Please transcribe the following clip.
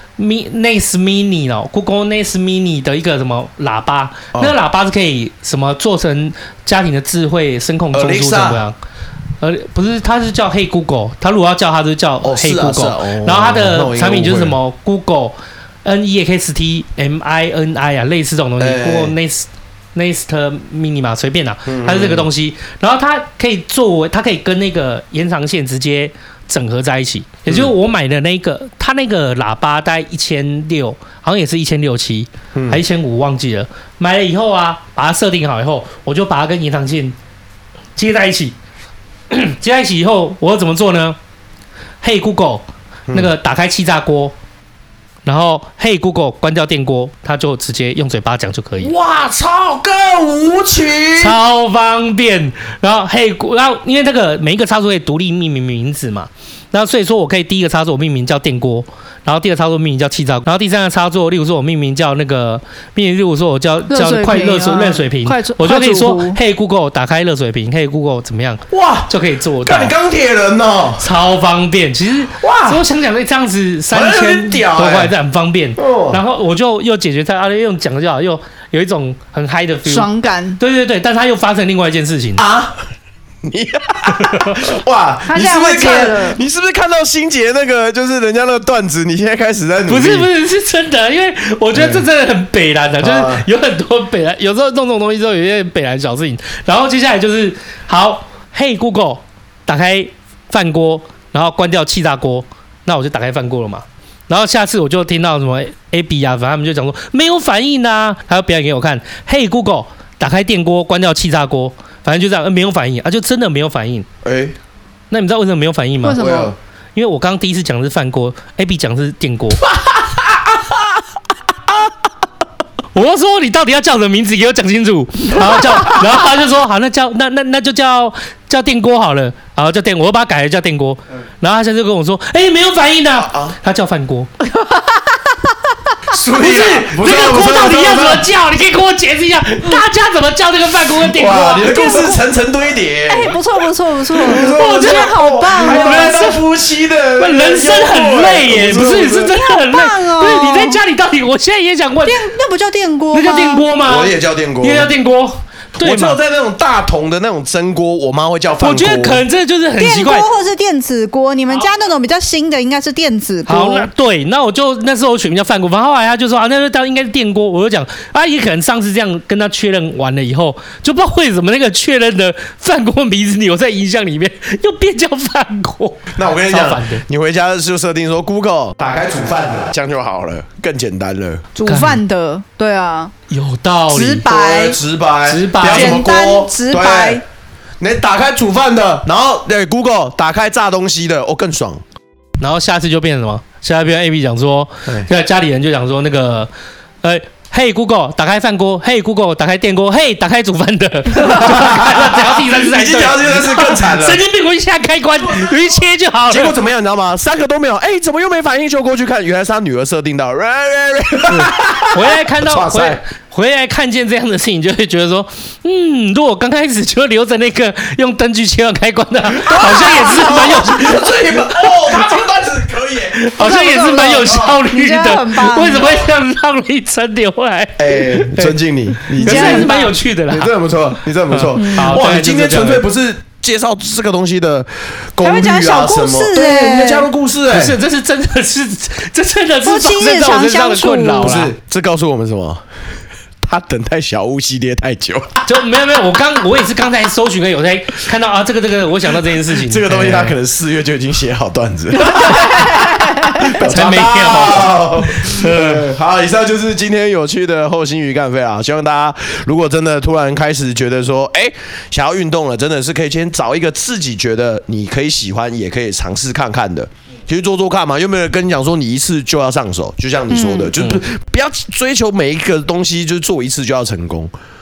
Mi Nest Mini 哦，Google Nest Mini 的一个什么喇叭，哦那个喇叭是可以什么做成家庭的智慧声控中枢 Alexa 怎么样？呃，不是，它是叫 Hey Google，它如果要叫它就叫哦 Hey 是啊 Google，、是啊哦然后它那我的应该产品就是什误么 Google N E X T M I N I 啊，类似这种东西、哎 g o o g l e Nest。Nest Mini 嘛，随便啦、嗯它是这个东西，然后它可以作为，它可以跟那个延长线直接整合在一起。也嗯就是我买的那个，它那个喇叭大概一千六，好像也是一千六七，嗯还一千五忘记了。买了以后啊，把它设定好以后，我就把它跟延长线接在一起。 接在一起以后，我要怎么做呢？嘿、Google，嗯那个打开气炸锅，然后嘿、Google 关掉电锅，它就直接用嘴巴讲就可以了。哇操，更无情。超方便。然后嘿，然后因为这个每一个插座可以独立命名名字嘛，那所以说我可以第一个插座我命名叫电锅，然后第二个插座命名叫气炸锅，然后第三个插座，例如说我命名叫那个，命名例如说我叫热叫水瓶快啊热水热水瓶快煮，我就可以说快煮壶嘿 Google 打开热水瓶，嘿 Google 怎么样哇，就可以做到干。你钢铁人哦！超方便，其实哇哇，我想想，那这样子好哎像三有千点屌多欸块，这很方便。哦然后我就又解决它，啊，用讲就好，又有一种很嗨的 feel。爽感。对对对，但它又发生另外一件事情，啊， 你 哇，他你现在是不是会接看了你是不是看到心杰那个就是人家那个段子？你现在开始在努不力？是不是是真的，因为我觉得这真的很北蓝的，就啊是有很多北蓝，有时候弄这种东西之后，有一些北蓝小事情。然后接下来就是，好，嘿 Google，打开饭锅，然后关掉气炸锅，那我就打开饭锅了嘛。然后下次我就听到什么 A B 啊，反正他们就讲说没有反应啊，还要表演给我看。嘿 Google，打开电锅，关掉气炸锅，反正就这样，呃没有反应啊，就真的没有反应。哎，那你知道为什么没有反应吗为？什我有么？因为我刚刚第一次讲的是饭锅，A B 讲的是 电锅。我就说你到底要叫什么名字，给我讲清楚。然后叫， 然后他就说好，那叫那那那就叫叫电锅好了。然后叫电，我又把它改了叫电锅。嗯啊然后他现在就跟我说，哎、没有反应的、啊他叫饭锅。属不于是不这是个不锅是到底要怎么不叫？你可以跟我解释一下，大家怎么叫这个饭锅跟电锅？啊哇，你的故事层层堆叠，哎，不错不错不错，我我觉得好棒还有哦！人当夫妻的，不人生很哎累耶，不是是真的很累。棒哦对，你在家里到底？我现在也想问，电那不叫电锅吗，那叫电锅吗？我也叫电锅，啊你也叫电锅，对我只吗有？在那种大桶的那种蒸锅，我妈会叫饭锅。我觉得可能这就是很奇电锅怪。或是电子锅，你们家那种比较新的应该是电子好，那锅。对，那我就那时候我取名叫饭锅，然后后来他就说啊，那就当应该是电锅。我就讲啊，也可能上次这样跟他确认完了以后，就不知道为什么那个确认的饭锅名字留在印象里面，又变叫饭锅。那我跟你超讲烦的，你回家就设定说 Google 打开煮饭的，这样就好了，更简单了，煮饭的，对啊，有道直理，白对，直白，直白不要什么简锅单，直白对。你打开煮饭的，然后对 Google 打开炸东西的，哦，更爽。然后下次就变成什么？下次变成 A B 讲说，那家里人就讲说那个，呃。嘿、Google，打开饭锅。嘿、Google，打开电锅。嘿、打开煮饭的。 只要第三次才已经聊对，这件事更惨了神。经病！我一下开关，我一切就好了。结果怎么样，你知道吗？三个都没有，哎，怎么又没反应？就过去看，原来是他女儿设定哦到。 回来看到哇塞回回来看见这样的事情，就会觉得说，嗯，如果刚开始就留着那个用灯具切换开关 的，好像也是蛮有，最哦，他这段子可以耶。好像也是蛮有效率你这样的很。棒 为什么会这样让一层留来？哎，尊敬你，你可真是的还是蛮有趣的啦嗯你。真的不错，你真的不错。好大哇，概你今就是天这样纯粹不是介绍这个东西的功还率会讲啊小什故么，事对，哎你的家族故事哎，不是，这是真的是， 这真的是夫发妻生在我身上的困扰好不啦是，这告诉我们什么？ 他等待小屋系列太久，就没有没有，我刚我也是刚才搜寻跟有在看到啊，这个这个，我想到这件事 情，这个东西他哎可能四月就已经写好段子了，才没 到。呃好，以上就是今天有趣的后心鱼干费啊！希望大家如果真的突然开始觉得说，哎、想要运动了，真的是可以先找一个自己觉得你可以喜欢，也可以尝试看看的。其实做做看嘛，又没有人跟你讲说你一次就要上手，就像你说嗯的，就是不不要追求每一个东西，就是做一次就要成功。